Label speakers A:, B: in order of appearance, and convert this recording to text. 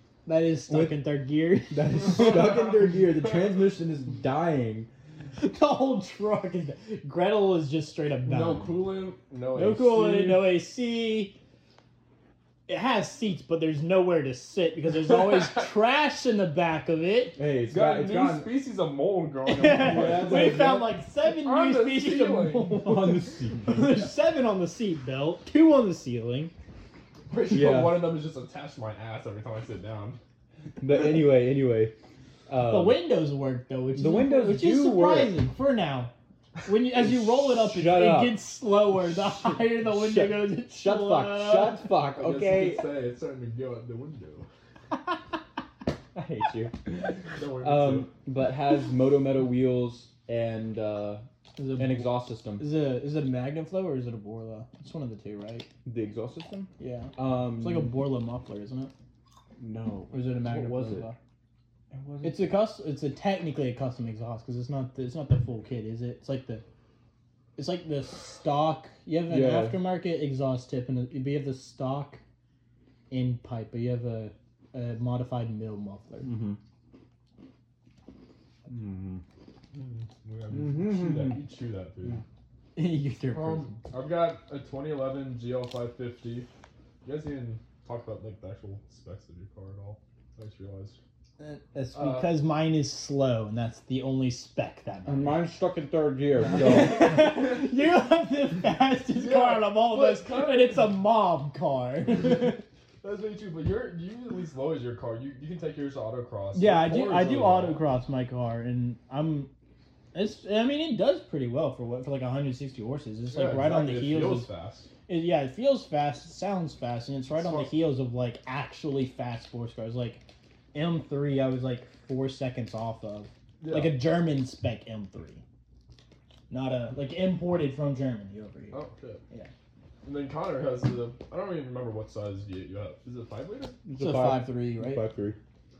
A: That is stuck
B: With-
A: in third gear.
B: that is stuck in their gear. The transmission is dying.
A: the whole truck is. Gretel is just straight up
C: No
A: down.
C: coolant, no
A: No
C: AC.
A: coolant, no AC. It has seats, but there's nowhere to sit because there's always trash in the back of it.
B: Hey, it's
C: It's got
B: got,
C: a
B: it's
C: new
B: gotten
C: species of mold growing on
B: Yeah,
C: the
B: that's
A: we
B: like-
C: floor.
A: found like seven
C: On
A: new
C: the
A: species
C: ceiling.
A: of
B: on the
A: mold.
B: seat.
A: There's seven on the seat belt, two on the ceiling.
C: Pretty sure
B: Yeah.
C: one of them is just attached to my ass every time I sit down.
B: But anyway, anyway. Uh,
A: The windows work though, which
B: the
A: is,
B: windows
A: which is
B: do work.
A: surprising for now. When you, as you roll it up, it,
B: Shut
A: it
B: up.
A: gets slower the higher the window
B: Shut-
A: goes. It's
B: Shut the
A: uh,
B: fuck. Shut the fuck.
C: I guess you
B: Okay.
C: could say it's starting to go out the window.
A: fuck.
B: I hate you.
C: Don't worry, me
B: Um, but has Moto Metal wheels and uh,
A: is, it,
B: an exhaust system.
A: is it is it a Magnaflow or is it a Borla? It's one of the two, right?
B: The exhaust system?
A: Yeah.
B: Um,
A: It's like a Borla muffler, isn't it?
B: no.
A: Or is it a Magnaflow?
B: was it? It's
A: It's a custom. It's a technically a custom exhaust because it's not. The, it's not the full kit, is it? It's like the. It's like the stock. You have an
B: Yeah.
A: aftermarket exhaust tip, and a, you have the stock, in pipe, but you have a, a modified mill muffler.
B: Mm-hmm. Mm-hmm.
C: Yeah, Mm,
B: Mhm.
A: mm-hmm.
C: chew that. You chew that food.
A: you threw a
C: Um, I've got a 2011 GL550. You guys even talk about like the actual specs of your car at all? I just realized.
A: person. That's
C: uh,
A: because mine is slow, and that's the only spec that matters.
B: And mine's stuck in third gear. So.
C: mine-
A: you have the fastest
C: Yeah,
A: car out of all of
C: but
A: us,
C: car-
A: and it's a mob car.
C: That's very true, but you're you at least lowers your car. You you can take yours to autocross. Your
A: Yeah, I do.
C: car
A: I
C: is
A: do
C: really low.
A: autocross my car, and I'm. It's. I mean, it does pretty well for what for like 160 horses. It's like
C: Yeah,
A: right on the
C: exactly. It
A: heels.
C: feels
A: of,
C: fast.
A: it- yeah, it feels fast. It sounds fast, and it's right
C: It's
A: on the
C: fun.
A: heels of like actually fast sports cars. Like M3, I was like four seconds off of
C: Yeah.
A: like a German spec M3, not a like imported from Germany over here.
C: Oh shit.
A: Yeah.
C: And then Connor has the I don't even remember what size V8 you have. Is it five liter?
A: it's a five three, right?
B: Five three.